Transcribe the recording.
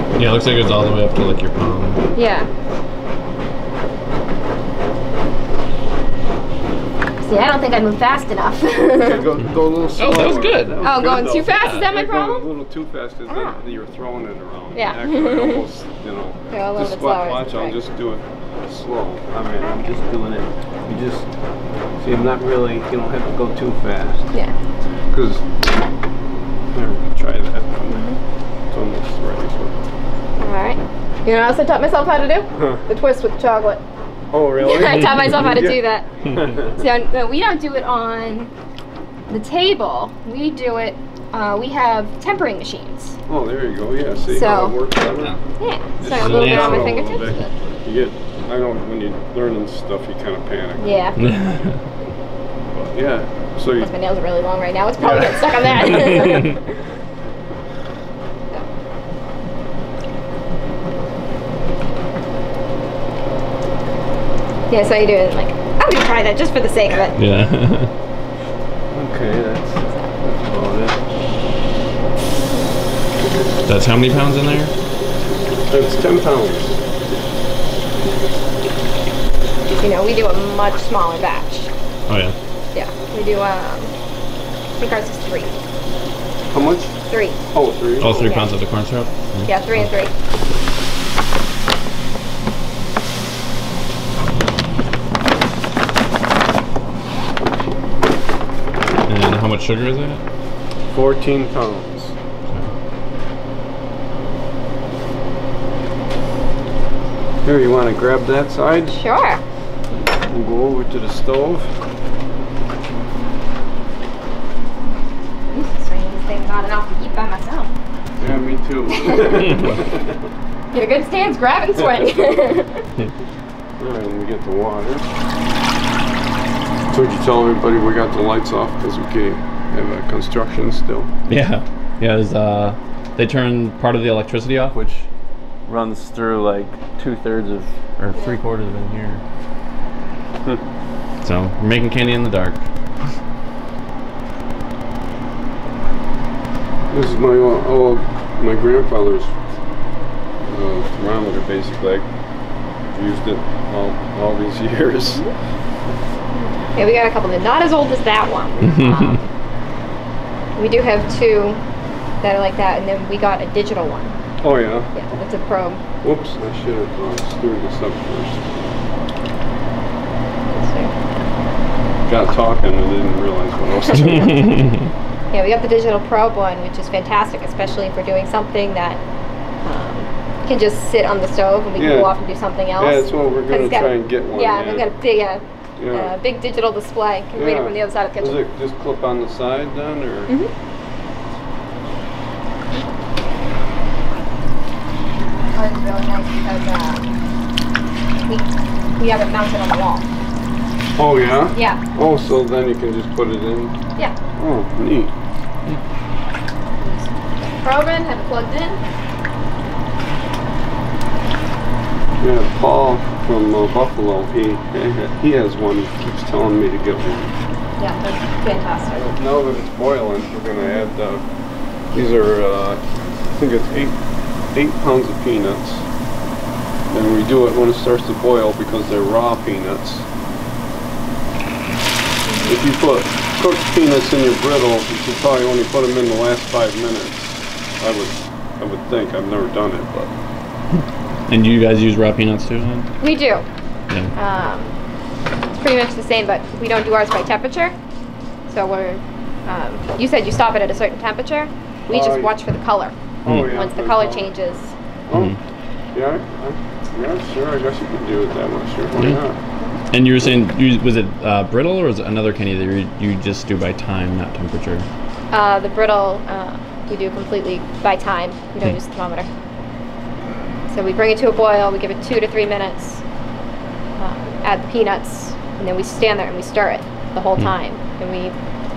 Yeah, it looks like it it's all the way up to like your palm. Yeah. See, I don't think I move fast enough. Okay, go, go a little slower. Oh, that was good. That was Oh, going though. too fast? Is that my You're going problem? A little too fast because Ah. then you're throwing it around. Yeah. Actually, almost, you know. Yeah, a little just bit slower is watch, I'll just do it slow. I mean, I'm just doing it. You just see, I'm not really. You don't have to go too fast. yeah. Because there, try that. Mm-hmm. It's almost ready. So. All right. You know what else I taught myself how to do? Huh. The twist with chocolate. Oh, really? I taught myself how to do that. So no, we don't do it on the table. We do it. Uh, we have tempering machines. oh, there you go. Yeah. See So- how it works on it. Yeah. So a little bit on my slow a little fingertips. You get. I know when you're learning stuff, you kind of panic. Yeah. But yeah. So you. Plus my nails are really long right now. It's probably Yeah. getting stuck on that. Yeah. So you do it like I'm gonna try that just for the sake of it. yeah. Okay, that's that's about it. That's how many pounds in there? That's ten pounds. You know, we do a much smaller batch. Oh yeah. Yeah. We do um. I think ours is three. How much? Three. Oh, three. Oh, three Yeah. pounds of the corn syrup. Yeah, three and three. And how much sugar is that? Fourteen pounds. Here, you want to grab that side? Sure. We'll go over to the stove. Swinging these things on and off to eat by myself. Yeah, me too. Get a good stance, grab and swing. All right, let me get the water. So you tell everybody we got the lights off because we can't have a construction still. Yeah. Yeah. There's, uh, they turned part of the electricity off, which runs through like two thirds of or three quarters of in here. so we're making candy in the dark. This is my uh, old, my grandfather's uh, thermometer, basically. I used it all, all these years. Yeah, we got a couple that not as old as that one. Um, we do have two that are like that, and then we got a digital one. Oh yeah. Yeah, it's a probe. Whoops, I should have uh, screwed this up first. Got talking and didn't realize what I was doing. Yeah, we got the digital probe one, which is fantastic, especially if we're doing something that um, can just sit on the stove and we can go off and do something else. yeah, that's what we're gonna it's got- try and get one. Yeah, they've got a big, uh, Yeah. uh, big digital display. Can read it from the other side of the Does kitchen. it just clip on the side then, or? Mhm. Ours is really nice because uh, we we have it mounted on the wall. Oh yeah. Yeah, Oh, so then you can just put it in. yeah. Oh, neat. Probe in, have it plugged in. Yeah, Paul from uh, Buffalo, he he has one. He keeps telling me to get one. Yeah, that's fantastic. Now that it's boiling, we're gonna add. Uh, these are, uh, I think it's eight eight pounds of peanuts, and we do it when it starts to boil because they're raw peanuts. If you put cooked peanuts in your brittle, you should probably only put them in the last five minutes. I would, I would think. I've never done it, but And do you guys use raw peanuts too? Then? We do. Yeah. Um, it's pretty much the same, but we don't do ours by temperature. So we're, um, you said you stop it at a certain temperature. We Oh, just watch for the color. oh yeah. Once the color color. changes, Oh, Mhm. yeah, I, I, yeah, sure. I guess you can do it that much. Sure, why Yeah. not? And you were saying, you, was it uh, brittle or was it another candy that you, you just do by time, not temperature? uh, the brittle uh, we do completely by time. We don't Hmm. use the thermometer. So we bring it to a boil. We give it two to three minutes. Um, add the peanuts, and then we stand there and we stir it the whole Hmm. time. And we